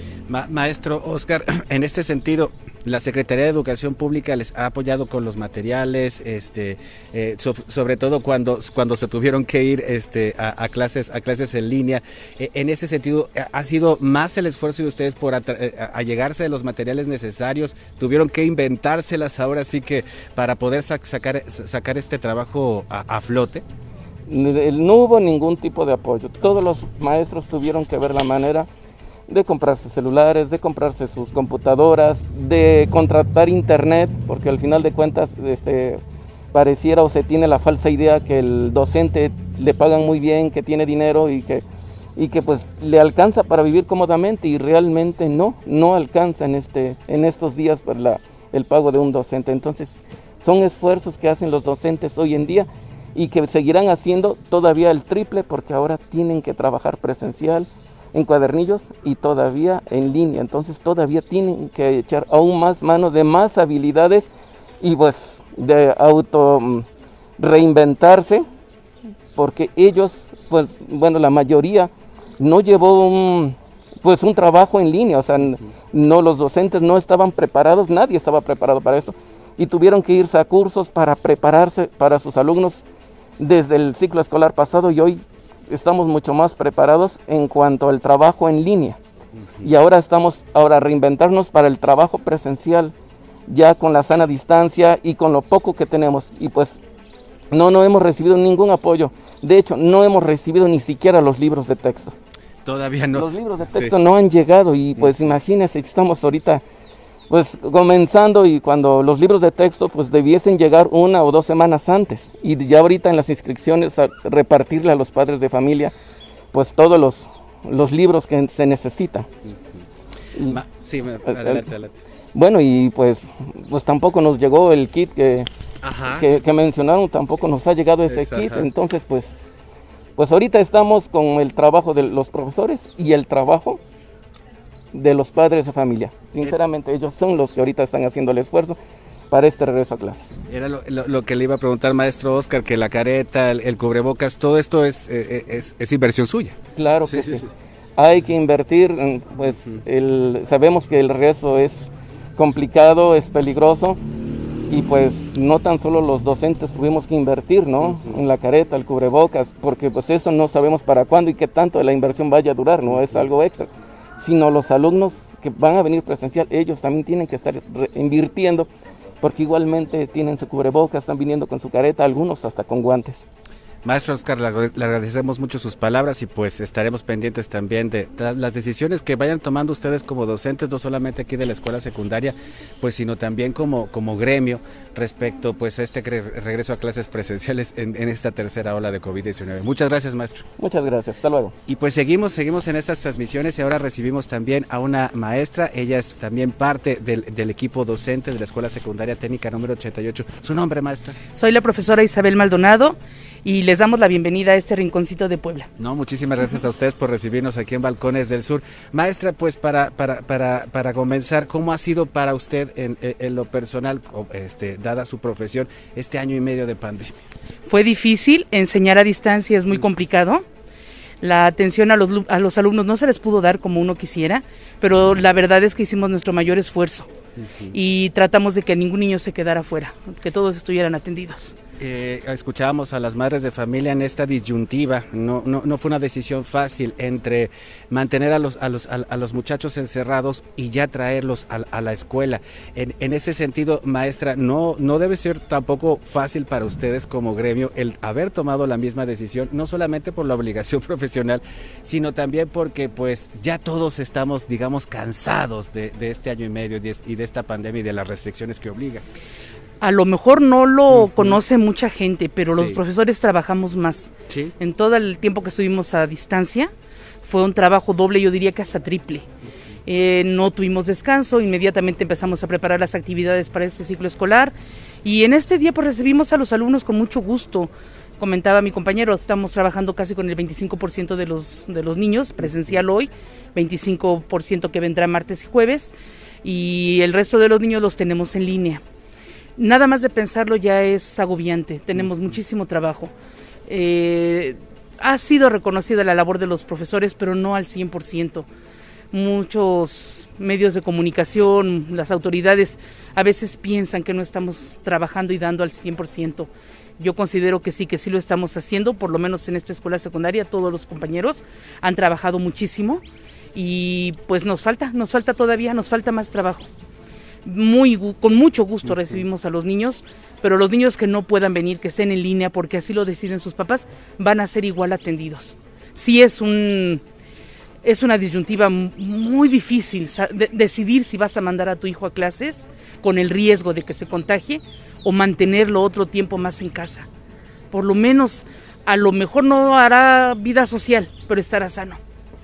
Ma maestro Oscar, en este sentido, la Secretaría de Educación Pública les ha apoyado con los materiales, este, eh, so, sobre todo cuando, cuando se tuvieron que ir este, a, clases, a clases en línea. Eh, en ese sentido, ¿ha sido más el esfuerzo de ustedes por eh, allegarse de los materiales necesarios? ¿Tuvieron que inventárselas ahora sí que para poder sac sacar, sacar este trabajo a flote? No hubo ningún tipo de apoyo. Todos los maestros tuvieron que ver la manera de comprarse celulares, de comprarse sus computadoras, de contratar internet, porque al final de cuentas este, pareciera o se tiene la falsa idea que el docente le pagan muy bien, que tiene dinero y que, y que pues le alcanza para vivir cómodamente y realmente no, no alcanza en, este, en estos días para la, el pago de un docente. Entonces son esfuerzos que hacen los docentes hoy en día y que seguirán haciendo todavía el triple porque ahora tienen que trabajar presencial, en cuadernillos y todavía en línea. Entonces todavía tienen que echar aún más mano de más habilidades y pues de auto reinventarse porque ellos, pues bueno, la mayoría no llevó un, pues un trabajo en línea, o sea, no los docentes no estaban preparados, nadie estaba preparado para eso y tuvieron que irse a cursos para prepararse para sus alumnos desde el ciclo escolar pasado y hoy estamos mucho más preparados en cuanto al trabajo en línea. Y ahora estamos ahora a reinventarnos para el trabajo presencial, ya con la sana distancia y con lo poco que tenemos. Y pues no, no hemos recibido ningún apoyo. De hecho, no hemos recibido ni siquiera los libros de texto. Todavía no. Los libros de texto sí. no han llegado y pues imagínense, estamos ahorita pues comenzando y cuando los libros de texto pues debiesen llegar una o dos semanas antes y ya ahorita en las inscripciones a repartirle a los padres de familia pues todos los, los libros que se necesitan. Uh -huh. y, sí, adelante, adelante. Bueno y pues, pues tampoco nos llegó el kit que, que, que, mencionaron, tampoco nos ha llegado ese es, kit, ajá. entonces pues, pues ahorita estamos con el trabajo de los profesores y el trabajo de los padres de familia. Sinceramente, ellos son los que ahorita están haciendo el esfuerzo para este regreso a clases. Era lo, lo, lo que le iba a preguntar, maestro Oscar, que la careta, el, el cubrebocas, todo esto es, es, es, es, inversión suya. Claro sí, que sí. sí. Hay que invertir, pues uh -huh. el, sabemos que el regreso es complicado, es peligroso y pues no tan solo los docentes tuvimos que invertir, ¿no? En la careta, el cubrebocas, porque pues eso no sabemos para cuándo y qué tanto la inversión vaya a durar, no es algo extra, sino los alumnos que van a venir presencial, ellos también tienen que estar invirtiendo porque igualmente tienen su cubrebocas, están viniendo con su careta, algunos hasta con guantes. Maestro Oscar, le agradecemos mucho sus palabras y pues estaremos pendientes también de las decisiones que vayan tomando ustedes como docentes, no solamente aquí de la escuela secundaria, pues sino también como, como gremio respecto pues a este regreso a clases presenciales en, esta tercera ola de COVID-19. Muchas gracias, maestro. Muchas gracias, hasta luego. Y pues seguimos, seguimos en estas transmisiones y ahora recibimos también a una maestra, ella es también parte del, del equipo docente de la Escuela Secundaria Técnica número 88. ¿Su nombre, maestra? Soy la profesora Isabel Maldonado y les damos la bienvenida a este rinconcito de Puebla. No, muchísimas gracias a ustedes por recibirnos aquí en Balcones del Sur. Maestra, pues para, para, para, para comenzar, ¿cómo ha sido para usted en, en lo personal, este, dada su profesión, este año y medio de pandemia? Fue difícil, enseñar a distancia es muy complicado. La atención a los, a los alumnos no se les pudo dar como uno quisiera, pero la verdad es que hicimos nuestro mayor esfuerzo y tratamos de que ningún niño se quedara fuera, que todos estuvieran atendidos. Eh, escuchábamos a las madres de familia en esta disyuntiva. No, fue una decisión fácil entre mantener a los, a los, a, los muchachos encerrados y ya traerlos a, la escuela. En, ese sentido, maestra, no, debe ser tampoco fácil para ustedes como gremio el haber tomado la misma decisión, no solamente por la obligación profesional, sino también porque pues ya todos estamos, digamos, cansados de, de este año y medio y de esta pandemia y de las restricciones que obliga a lo mejor no lo conoce mucha gente, pero los profesores trabajamos más. En todo el tiempo que estuvimos a distancia, fue un trabajo doble, yo diría que hasta triple. Eh, no tuvimos descanso, inmediatamente empezamos a preparar las actividades para este ciclo escolar y en este día pues recibimos a los alumnos con mucho gusto. Comentaba mi compañero, estamos trabajando casi con el 25% de los, de los niños presencial hoy, 25% que vendrá martes y jueves y el resto de los niños los tenemos en línea nada más de pensarlo ya es agobiante, tenemos muchísimo trabajo. Eh, ha sido reconocida la labor de los profesores, pero no al 100%. Muchos medios de comunicación, las autoridades a veces piensan que no estamos trabajando y dando al 100%. Yo considero que sí, que sí lo estamos haciendo, por lo menos en esta escuela secundaria, todos los compañeros han trabajado muchísimo y pues nos falta, nos falta todavía, nos falta más trabajo muy con mucho gusto recibimos a los niños, pero los niños que no puedan venir, que estén en línea porque así lo deciden sus papás, van a ser igual atendidos. Sí es un es una disyuntiva muy difícil decidir si vas a mandar a tu hijo a clases con el riesgo de que se contagie o mantenerlo otro tiempo más en casa. Por lo menos a lo mejor no hará vida social, pero estará sano.